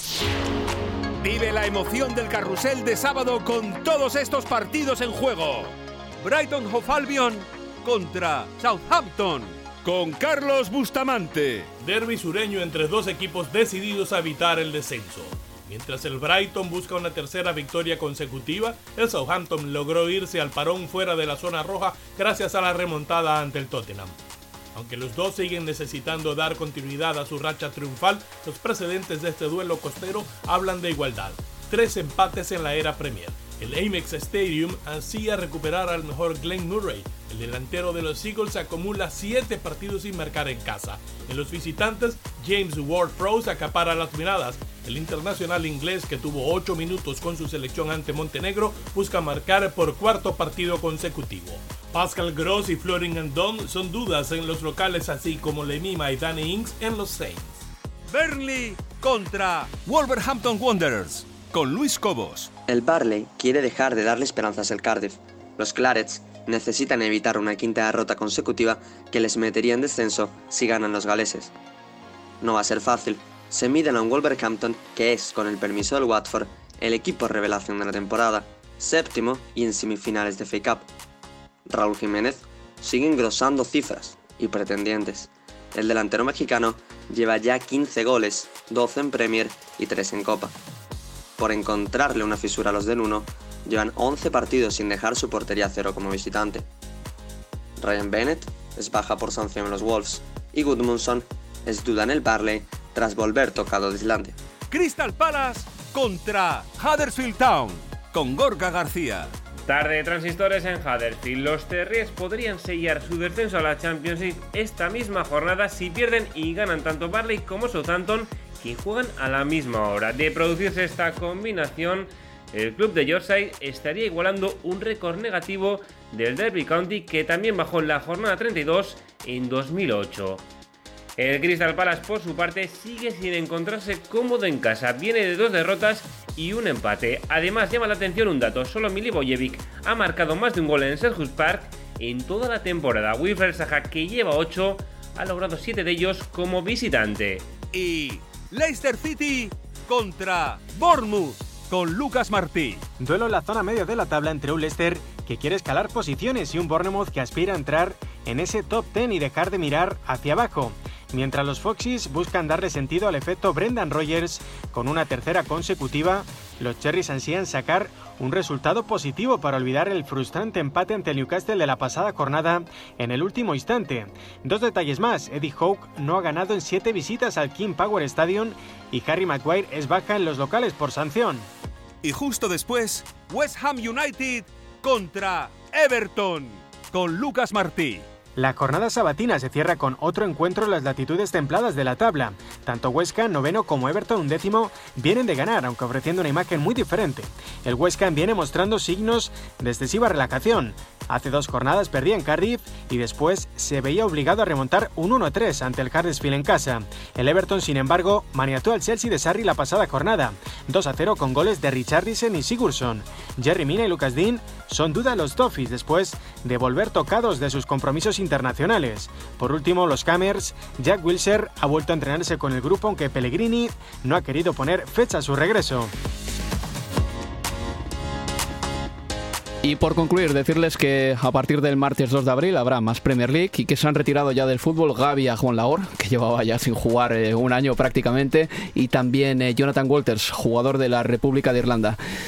Vive la emoción del carrusel de sábado con todos estos partidos en juego. Brighton Hove Albion contra Southampton con Carlos Bustamante. Derby sureño entre dos equipos decididos a evitar el descenso. Mientras el Brighton busca una tercera victoria consecutiva, el Southampton logró irse al parón fuera de la zona roja gracias a la remontada ante el Tottenham. Aunque los dos siguen necesitando dar continuidad a su racha triunfal, los precedentes de este duelo costero hablan de igualdad. Tres empates en la era Premier. El Amex Stadium ansía recuperar al mejor Glenn Murray. El delantero de los Eagles acumula 7 partidos sin marcar en casa. En los visitantes, James Ward-Prowse acapara las miradas. El internacional inglés, que tuvo 8 minutos con su selección ante Montenegro, busca marcar por cuarto partido consecutivo. Pascal Gross y Florian Andon son dudas en los locales, así como Lemima y Danny Ings en los Saints. Burnley contra Wolverhampton Wanderers con Luis Cobos. El Barley quiere dejar de darle esperanzas al Cardiff. Los Clarets necesitan evitar una quinta derrota consecutiva que les metería en descenso si ganan los galeses. No va a ser fácil. Se miden a un Wolverhampton que es, con el permiso del Watford, el equipo revelación de la temporada, séptimo y en semifinales de FA Cup. Raúl Jiménez sigue engrosando cifras y pretendientes. El delantero mexicano lleva ya 15 goles, 12 en Premier y 3 en Copa por encontrarle una fisura a los del 1, llevan 11 partidos sin dejar su portería a cero como visitante. Ryan Bennett es baja por sanción en los Wolves y Gudmundsson es duda en el Barley tras volver tocado de Islandia. Crystal Palace contra Huddersfield Town con Gorka García. Tarde de transistores en Huddersfield. Los Terriers podrían sellar su descenso a la Champions League esta misma jornada si pierden y ganan tanto Barley como Southampton que juegan a la misma hora. De producirse esta combinación, el club de Yorkshire estaría igualando un récord negativo del Derby County que también bajó en la jornada 32 en 2008. El Crystal Palace por su parte sigue sin encontrarse cómodo en casa, viene de dos derrotas y un empate. Además llama la atención un dato, solo Milivojevic ha marcado más de un gol en Selhurst Park en toda la temporada. Wilfred Saja que lleva 8 ha logrado 7 de ellos como visitante. Y Leicester City contra Bournemouth con Lucas Martí. Duelo en la zona media de la tabla entre un Leicester que quiere escalar posiciones y un Bournemouth que aspira a entrar en ese top 10 y dejar de mirar hacia abajo. Mientras los Foxys buscan darle sentido al efecto Brendan Rogers con una tercera consecutiva, los Cherries ansían sacar un resultado positivo para olvidar el frustrante empate ante el Newcastle de la pasada jornada en el último instante. Dos detalles más, Eddie Hawke no ha ganado en siete visitas al King Power Stadium y Harry Maguire es baja en los locales por sanción. Y justo después, West Ham United contra Everton con Lucas Martí. La jornada sabatina se cierra con otro encuentro en las latitudes templadas de la tabla. Tanto Huesca, noveno, como Everton, un décimo, vienen de ganar, aunque ofreciendo una imagen muy diferente. El Huesca viene mostrando signos de excesiva relajación, Hace dos jornadas perdía en Cardiff y después se veía obligado a remontar un 1-3 ante el Huddersfield en casa. El Everton, sin embargo, maniató al Chelsea de Sarri la pasada jornada, 2-0 con goles de Richarlison y Sigurdsson. Jerry Mina y Lucas Dean son duda los Toffees después de volver tocados de sus compromisos internacionales. Por último, los Camers, Jack Wilshere ha vuelto a entrenarse con el grupo aunque Pellegrini no ha querido poner fecha a su regreso. Y por concluir, decirles que a partir del martes 2 de abril habrá más Premier League y que se han retirado ya del fútbol Gaby a Juan Laor, que llevaba ya sin jugar eh, un año prácticamente, y también eh, Jonathan Walters, jugador de la República de Irlanda.